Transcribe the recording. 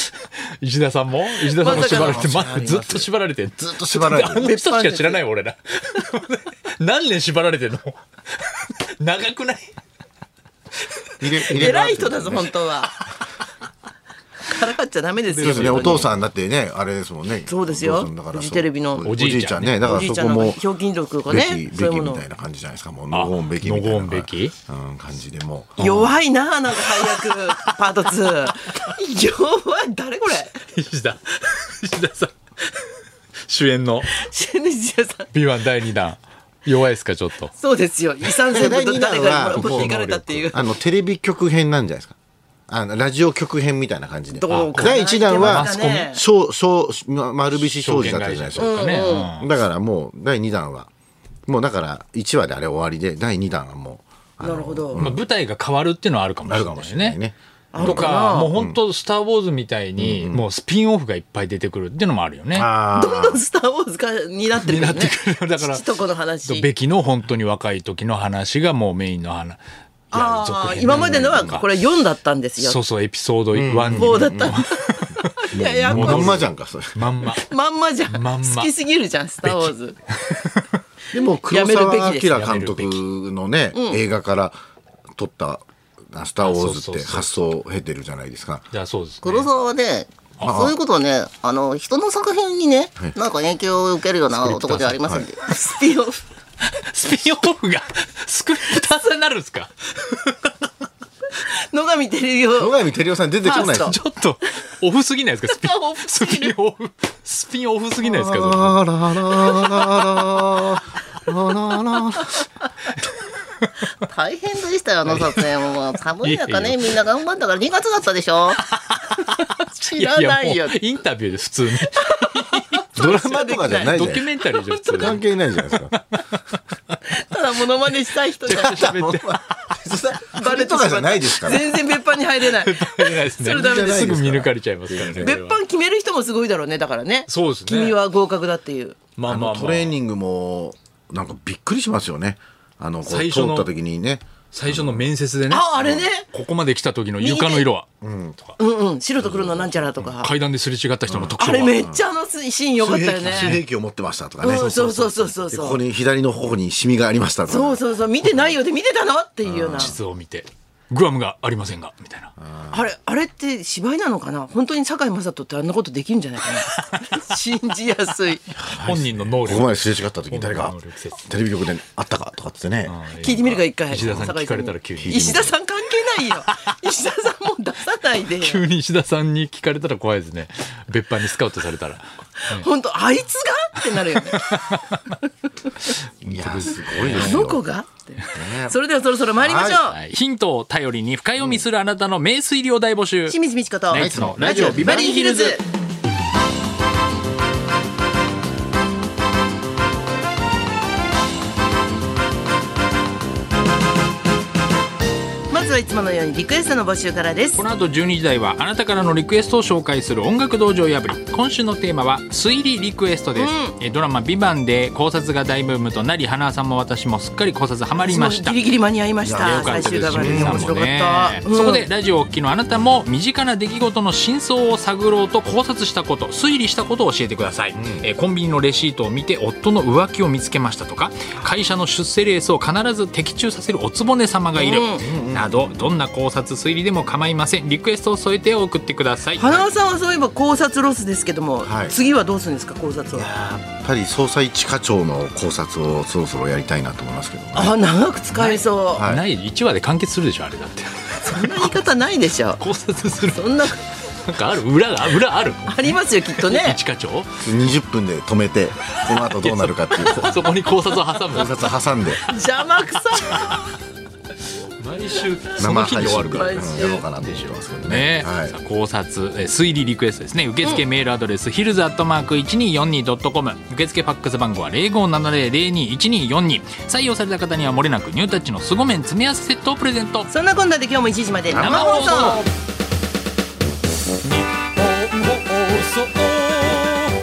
石田さんも石田さんもまさ縛からのれて、まずっと縛られて、ずずっと縛られあてのる人しか知らない俺ら。 何年縛られてんの 長くない入れ入れ替わ偉っている人だぞ、本当は。からかっちゃダメですそうよで。すねお父さんだってねあれですもんねそうですよお父さんだからフジテレビのおじいちゃんねだかおらじいそちゃんこのもひょうきん族がべきね、べきそういうものみたいな感じじゃないですかもうノゴーンべきみたいなノゴーンべきうん感じでもう弱いな、なんか配役、パート2。弱い、誰これ石田石田さん主演のシェヌジアさん。 B1 第2弾弱いですかちょっとそうで すよ。遺産全部第二弾誰はかに持っていかれたっていう。あのテレビ局編なんじゃないですかあのラジオ局編みたいな感じでどうかな第1弾はマスコミ小小丸菱商事だったじゃないですか証券会社とかね、うんだからもう第2弾はもうだから1話であれ終わりで第2弾はもうあなるのほど。まあ、舞台が変わるっていうのはあるかもしあれるなかいもしねれないね。あるとかかもうな。本当スター・ウォーズ」みたいにもうスピンオフがいっぱい出てくるっていうのもあるよね。あどんどんスター・ウォーズがになってるからね。になってくるだから父とこの話。べきの本当に若い時の話がもうメインの話ああ、今までのはこれれ4だったんですそよ。うそうエピソード1に、 4だった。 いや、やもうこまんしいまじゃんかそれ。まんままんまじゃん。まんま好きすぎるじゃん、スター・ウォーズ。でも黒やめるべ澤きです明監督のね映画から撮ったあ「スター・ウォーズ」そうっそうてそう発想を経てるじゃないですか。じゃあそうです、ね、黒沢はね、そういうことをね、あの、人の作品にね、なんか影響を受けるような男ではありませんで。スピンオフ。スピンオフがスクリプターさんになるんですか野上照代野上照代さん出てこないファースちょっと、オフすぎないですかスピン オフすスピンオフ、スピンオフすぎないですかそれラララララララ大変でしたよ、あの撮影も。もう寒い中いやね、みんな頑張ったから2月だったでしょ。 知らないよややもうインタビューで普通に。ドラマとかじゃないじドゃないキュメンタリーじゃん普通に。関係ないじゃないですか。ただモノマネしたい人じゃん喋って。バレてしまったとかじゃないですから全然別班に入れ ない。入れないですねそれダメですすぐ見抜かれちゃいますからね別班決める人もすごいだろうね。だからね。そうですね君は合格だっていう。まああまのあまあトレーニングもなんかびっくりしますよねあのこう最初通のった時にね最初の面接でねああれねここまで来た時の床の色はうんうん。白と黒のなんちゃらとか。階段ですれ違った人の特徴あはれめっちゃあのシーン良かったよね。水平器を持ってましたとかね、うん、そうそうそうそうでそう。ここに左の方にシミがありましたとかね、そうそうそう見てないようで見てたのっていうような。地図を見てグアムがありませんがみたいなあれあれって芝居なのかな。本当に堺雅人ってあんなことできるんじゃないかな。 信じやすい。本人のこ能こま力ですれ違った時に誰か本能力説明テレビ局で会ったかとかってね、聞いてみるか一回。石田さんに堺聞かれたら急に石田さん関係ない よ。石田さんもう出さないでよ。急に石田さんに聞かれたら怖いですね別班にスカウトされたら本当あいつがってなるよ ね。いやすごいであすのよ子がって。それではそろそろ参りましょう。はいヒントを頼りに深読みするあなたの名推理を大募集清水美智子とナイツのラジオビバリーヒルズ。まずはいつものようにリクエストの募集からですこ。の後12時台はあなたからのリクエストを紹介する音楽道場破り今週のテーマは推理リクエストです、えドラマ「ビバンで考察が大ブームとなり花さんも私もすっかり考察ハマりましたギリギリ間に合いましいやた。よかっ最終たです話まで清水面さ白んもかっねた。うんそこでラジオをお聞きのあなたも身近な出来事の真相を探ろうと考察したこと推理したことを教えてください、えーコンビニのレシートを見て夫の浮気を見つけましたとか会社の出世レースを必ず的中させるおつぼね様がいる、などどんな考察推理でも構いませんリクエストを添えて送ってください花輪さんはそういえば考察ロスですけども、はい次はどうするんですか考察は。やっぱり総裁地下庁の考察をそろそろやりたいなと思いますけど、ね、あ長く使えそう。はいない1話で完結するでしょあれだってそんな言い方ないでしょ。 考察するそんななんかある裏が裏あるありますよきっと ね。一課長20分で止めてこの後どうなるかっていう考そこに考察を 挟む察挟んで邪魔くさ。毎週そ生の日に配終信わるでかやら毎週ろうかなと思ってますけどねね、はいさあ考察、えー推理リクエストですね受付メールアドレス、ヒルズアットマーク 1242.com 受付ファックス番号は0570021242採用された方にはもれなくニュータッチの凄麺詰め合わせセットをプレゼントそんなこんなで今日も1時まで生生放放送送。